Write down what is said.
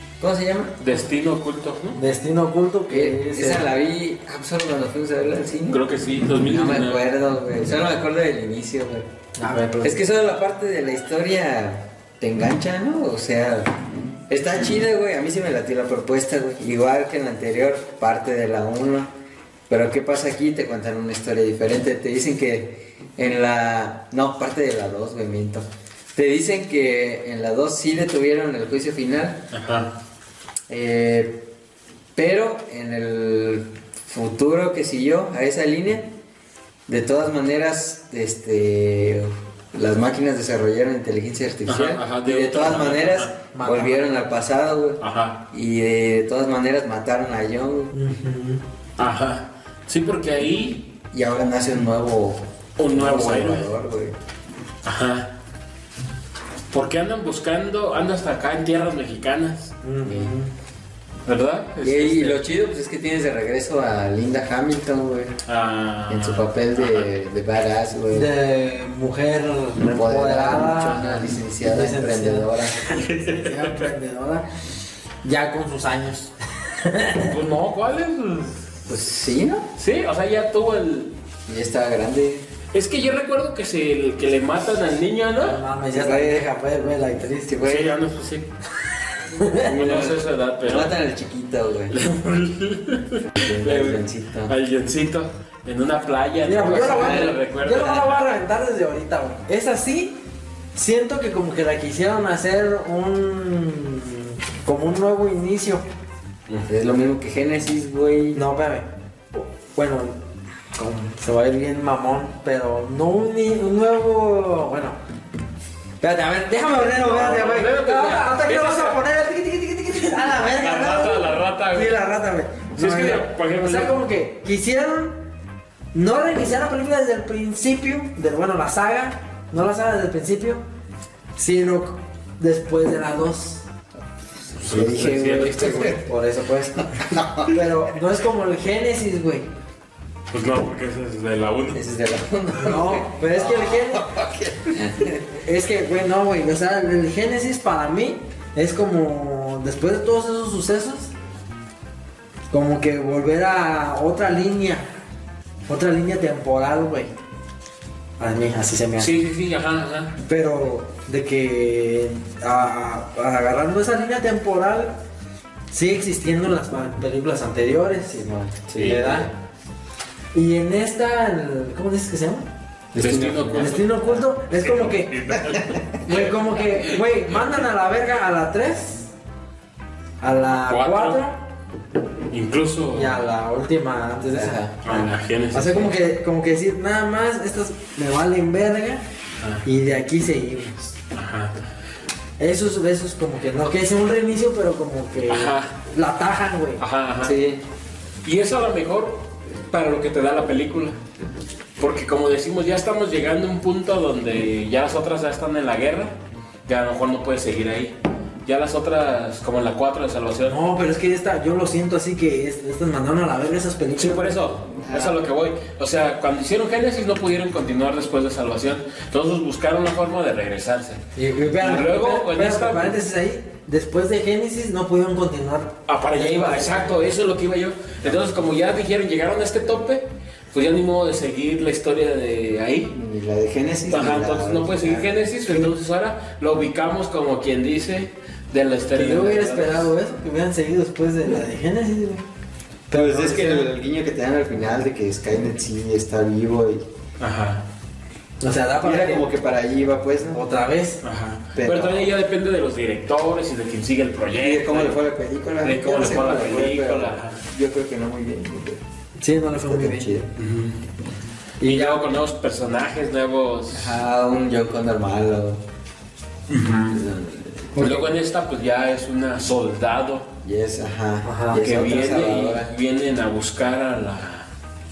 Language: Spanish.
¿cómo se llama? Destino oculto, ¿no? Destino Oculto, Que que es. Eh, esa el- la vi ah, pues, solo cuando fuimos a verla al cine. Creo que sí, No me 2019. acuerdo, güey. Solo me acuerdo del inicio, güey. A ver, pero- Ah, Es que solo la parte de la historia te engancha, ¿no? O sea, está chida, güey. A mí sí me latió la propuesta, güey. Igual que en la anterior, parte de la 1. Pero ¿qué pasa aquí? Te cuentan una historia diferente. Te dicen que en la... No, parte de la 2, güey, miento. Te dicen que en la 2 sí detuvieron el juicio final. Ajá. eh, pero en el futuro que siguió a esa línea, de todas maneras, este, las máquinas desarrollaron inteligencia artificial Ajá, ajá, de y de otra todas manera, maneras ajá. volvieron al pasado, güey. Ajá. Y de todas maneras mataron a John, güey. Ujú. Ajá. Sí, porque ahí Y ahora nace un nuevo... un nuevo héroe. salvador, güey. Ajá. Porque andan buscando, andan hasta acá en tierras mexicanas, Ujú. pues, ¿verdad? Y, Es y este, lo chido pues, es que tienes de regreso a Linda Hamilton, güey. ah, En su papel de, de badass, güey. De mujer Empoderada, empoderada, luchona, licenciada, emprendedora. licenciada, emprendedora, ya con sus años. Pues no, ¿cuál es? Pues sí, ¿no? Sí, o sea, ya tuvo el. Ya estaba grande. Es que yo recuerdo que se que le matan al niño, No ¿no? mames, ya está vieja, pues, güey, la actriz. Este Sí, güey. ya no sé si. No sé su edad, pero. Pues Matan al chiquito, güey. Le- El leoncito. Al guioncito. En una playa. Mira, ¿no? pues, yo la voy Ah, a, lo yo recuerdo. la voy a reventar desde ahorita, güey. Es así, siento que como que la quisieron hacer un. como un nuevo inicio. Es lo mismo que Génesis, güey. No, espérame. Bueno, como se va a ir bien mamón, pero no un, ni- un nuevo. Bueno. Espérate, a ver, déjame abrirlo, espérate, No, güey. espérate, Ahora, ahorita que lo vas espérate. a poner, tiqui, tiqui, tiqui, tiqui, a la verga. La rata, ¿no? la rata, güey. Sí, la rata, güey. Sí, es que, mira, por ejemplo, o sea, yo- como que quisieron no reiniciar la película desde el principio, de, bueno, la saga, no la saga desde el principio, sino después de la 2. Le dije, Sí, güey, este güey. Por eso, pues. Pero no es como el Génesis, güey. Pues no, porque esa es de la 1. Ese es de la No, pero es que el Génesis. es que, güey, no, güey. O sea, el Génesis para mí es como. Después de todos esos sucesos, como que volver a otra línea. Otra línea temporal, güey. A mí, así se me hace. Sí, sí, sí, ajá, ajá. Pero de que a- a- agarrando esa línea temporal sigue existiendo en las pa- películas anteriores, sí, no, Sí. ¿verdad? Y en esta, el- ¿cómo dices que se llama? Destino pues, El oculto. destino oculto es como que, güey, como que, güey, mandan a la verga a la 3, a la Cuatro. 4 Incluso y a la última antes de esa. Ajá. a la Génesis. O sea, como que, como que decir, nada más, estas me valen verga Ah. y de aquí seguimos. Ajá. Eso es, eso es como que no, que es un reinicio, pero como que Ajá. la tajan, güey. Ajá, ajá. Sí. Y eso a lo mejor para lo que te da la película. Porque como decimos, ya estamos llegando a un punto donde ya las otras ya están en la guerra. Ya a lo mejor no puedes seguir ahí. Ya las otras, como la 4 de Salvación. No, pero es que esta, yo lo siento así que es- estas mandaron a la verga esas películas. Sí, por eso, eso es lo que voy. O sea, cuando hicieron Génesis no pudieron continuar después de Salvación. Entonces buscaron la forma de regresarse. Y, y vean, Y luego, vean, con vean, esta- paréntesis ahí, después de Génesis no pudieron continuar. Ah, para allá iba, exacto, eso es lo que iba yo. Entonces, como ya dijeron, llegaron a este tope, pues ya ni modo de seguir la historia de ahí. Ni la de Génesis. Ajá, ni la entonces no puede seguir original. Génesis, entonces ahora lo ubicamos como quien dice de la historia. Que yo de hubiera los esperado eso, que hubieran seguido después de la de Génesis, güey. Pues no es que hicieron. el, el guiño que te dan al final de que Skynet sí está vivo y. Ajá, O sea, Ah, da para Era que- como que para allí iba, pues, ¿no? otra vez. ajá. Pero, Pero- también ya depende de los directores y de quien sigue el Y proyecto. de cómo le fue a la película. De Yo Eh, cómo no le sé fue a la cómo le fue, película, pero ajá. Yo creo que no muy bien. yo creo. Sí, no le fue muy Está bien. chido. Ujú. Y luego con nuevos personajes, nuevos. Ajá, un John Connor malo. Y Luego en esta, pues ya es una soldado Yes, ajá. Ajá, Y es que otra viene salvadora. y vienen a buscar a la. A